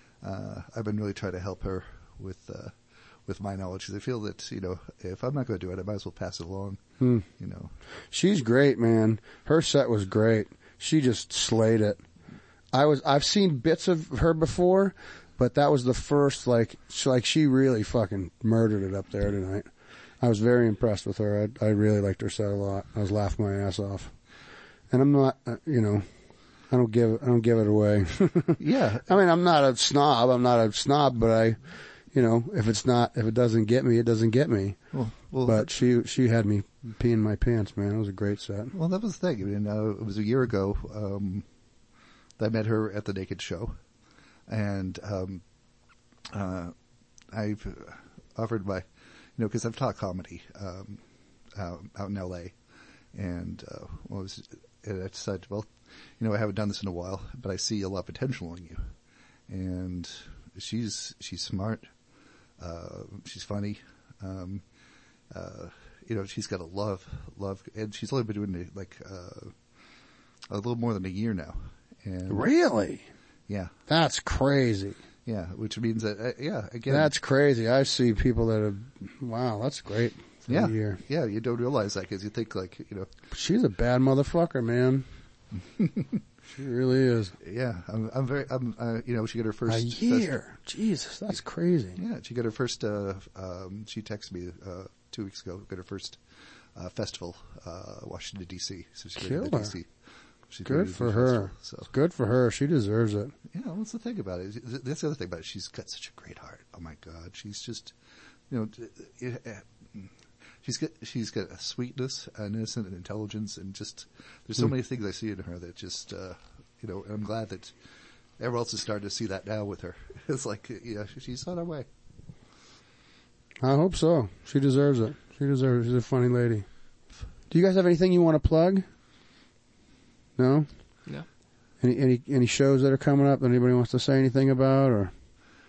uh, I've been really trying to help her with uh, with my knowledge 'cause I feel that you know if I'm not going to do it, I might as well pass it along. Hmm. You know, She's great, man. Her set was great. She just slayed it. I was I've seen bits of her before, but that was the first like she, like she really fucking murdered it up there tonight. I was very impressed with her. I I really liked her set a lot. I was laughing my ass off. And I'm not, uh, you know, I don't give I don't give it away. yeah. I mean, I'm not a snob. I'm not a snob, but I you know, if it's not if it doesn't get me, it doesn't get me. Well- well- but she she had me peeing my pants, man. It was a great set. Well, that was the thing. I mean, uh, it was a year ago um, that I met her at the Naked Show, and um, uh, I've offered my, you know, because I've taught comedy um, out, out in L.A. and uh, well, I was, and I decided, well, you know, I haven't done this in a while, but I see a lot of potential in you, and she's she's smart, uh, she's funny. Um, uh, you know, she's got a love, love, and she's only been doing it like, uh, a little more than a year now. And Really? Yeah. That's crazy. Yeah. Which means that, uh, yeah, again. That's crazy. I see people that have, wow, that's great. For yeah. A year. Yeah. You don't realize that because you think like, you know, She's a bad motherfucker, man. she really is. yeah, I'm, I'm very, I'm, uh, you know, she got her first A fest- year. Jesus, that's crazy. Yeah, she got her first. Uh, um, she texted me uh, two weeks ago. Got her first uh, festival, uh, Washington D.C. So she's going to Killer. D.C. She's going Good to for the her. festival, so Good for her. She deserves it. yeah, what's the thing about it? Th- That's the other thing about it. She's got such a great heart. Oh my God, she's just, you know, d- it, uh, she's got she's got a sweetness, an innocent, and intelligence, and just there's so Hmm. many things I see in her that just, uh, you know, and I'm glad that everyone else is starting to see that now with her. It's like, yeah, she's on her way. I hope so. She deserves it. She deserves it. She's a funny lady. Do you guys have anything you want to plug? No? No. Any, any, any shows that are coming up that anybody wants to say anything about or?